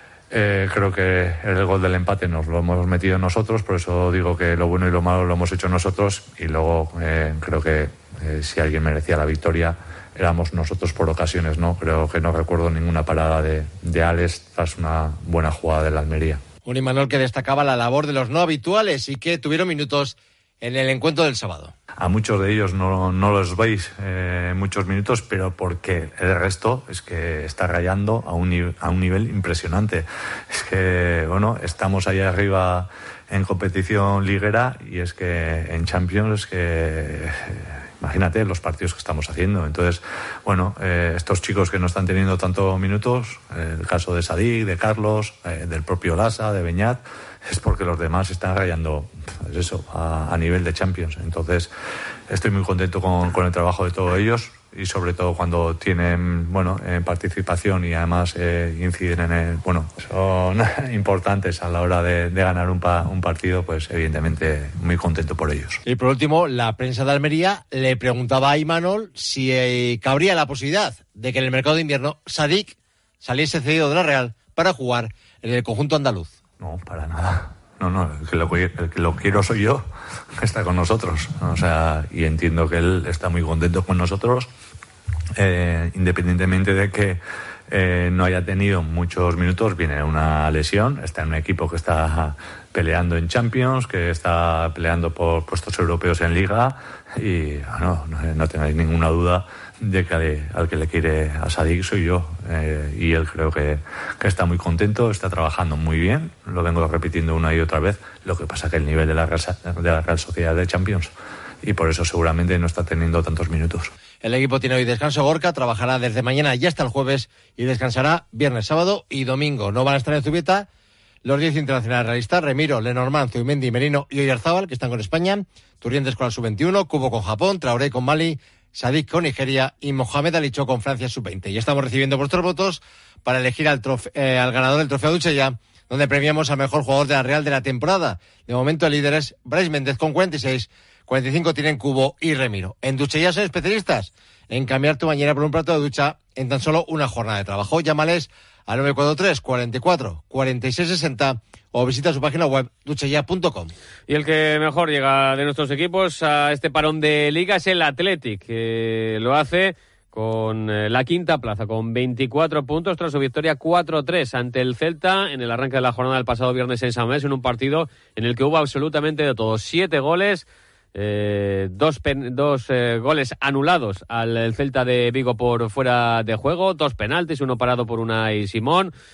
Eh, creo que el gol del empate nos lo hemos metido nosotros, por eso digo que lo bueno y lo malo lo hemos hecho nosotros y luego eh, creo que eh, si alguien merecía la victoria éramos nosotros por ocasiones, ¿no? Creo que no recuerdo ninguna parada de, de Alex tras una buena jugada de la Almería. Un Imanol que destacaba la labor de los no habituales y que tuvieron minutos en el encuentro del sábado. A muchos de ellos no, no los veis eh, muchos minutos, pero porque el resto es que está rayando a un, a un nivel impresionante. Es que, bueno, estamos ahí arriba en competición liguera y es que en Champions es que imagínate los partidos que estamos haciendo. Entonces, bueno, eh, estos chicos que no están teniendo tantos minutos, el caso de Sadik, de Carlos, eh, del propio Lasa, de Beñat, es porque los demás están rayando pues eso, a, nivel de Champions. Entonces, estoy muy contento con, el trabajo de todos ellos y sobre todo cuando tienen bueno eh, participación y además eh, inciden en el bueno son importantes a la hora de, de ganar un, pa, un, partido pues evidentemente muy contento por ellos y por último la prensa de Almería le preguntaba a Imanol si eh, cabría la posibilidad de que en el mercado de invierno Sadik saliese cedido de la Real para jugar en el conjunto andaluz no para nada no, no, el que, lo, el que lo quiero soy yo, que está con nosotros. O sea, y entiendo que él está muy contento con nosotros, eh, independientemente de que eh, no haya tenido muchos minutos, viene una lesión, está en un equipo que está peleando en Champions, que está peleando por puestos europeos en Liga y bueno, no, no tengáis ninguna duda de que al que le quiere a Sadik soy yo eh, y él creo que, que, está muy contento, está trabajando muy bien, lo vengo repitiendo una y otra vez, lo que pasa que el nivel de la Real, de la Real Sociedad de Champions y por eso seguramente no está teniendo tantos minutos. El equipo tiene hoy descanso Gorka, trabajará desde mañana y hasta el jueves y descansará viernes, sábado y domingo. No van a estar en Zubieta los 10 internacionales realistas, Remiro, Lenormand, Zubimendi, Merino y Oyarzábal, que están con España, Turrientes con la sub-21, Cubo con Japón, Traoré con Mali, Sadik con Nigeria y Mohamed Alicho con Francia sub-20. Y estamos recibiendo vuestros votos para elegir al, trofe, eh, al ganador del trofeo Duchella donde premiamos al mejor jugador de la Real de la temporada. De momento el líder es Bryce Méndez con 46, 45 tienen Cubo y Remiro. En ya son especialistas en cambiar tu bañera por un plato de ducha en tan solo una jornada de trabajo. Llámales al 943 44 46 60 o visita su página web duchaya.com. Y el que mejor llega de nuestros equipos a este parón de liga es el Athletic, que lo hace con eh, la quinta plaza, con 24 puntos tras su victoria 4-3 ante el Celta en el arranque de la jornada del pasado viernes en San Mamés, en un partido en el que hubo absolutamente de todo. Siete goles, eh, dos, dos eh, goles anulados al Celta de Vigo por fuera de juego, dos penaltis, uno parado por una y Simón.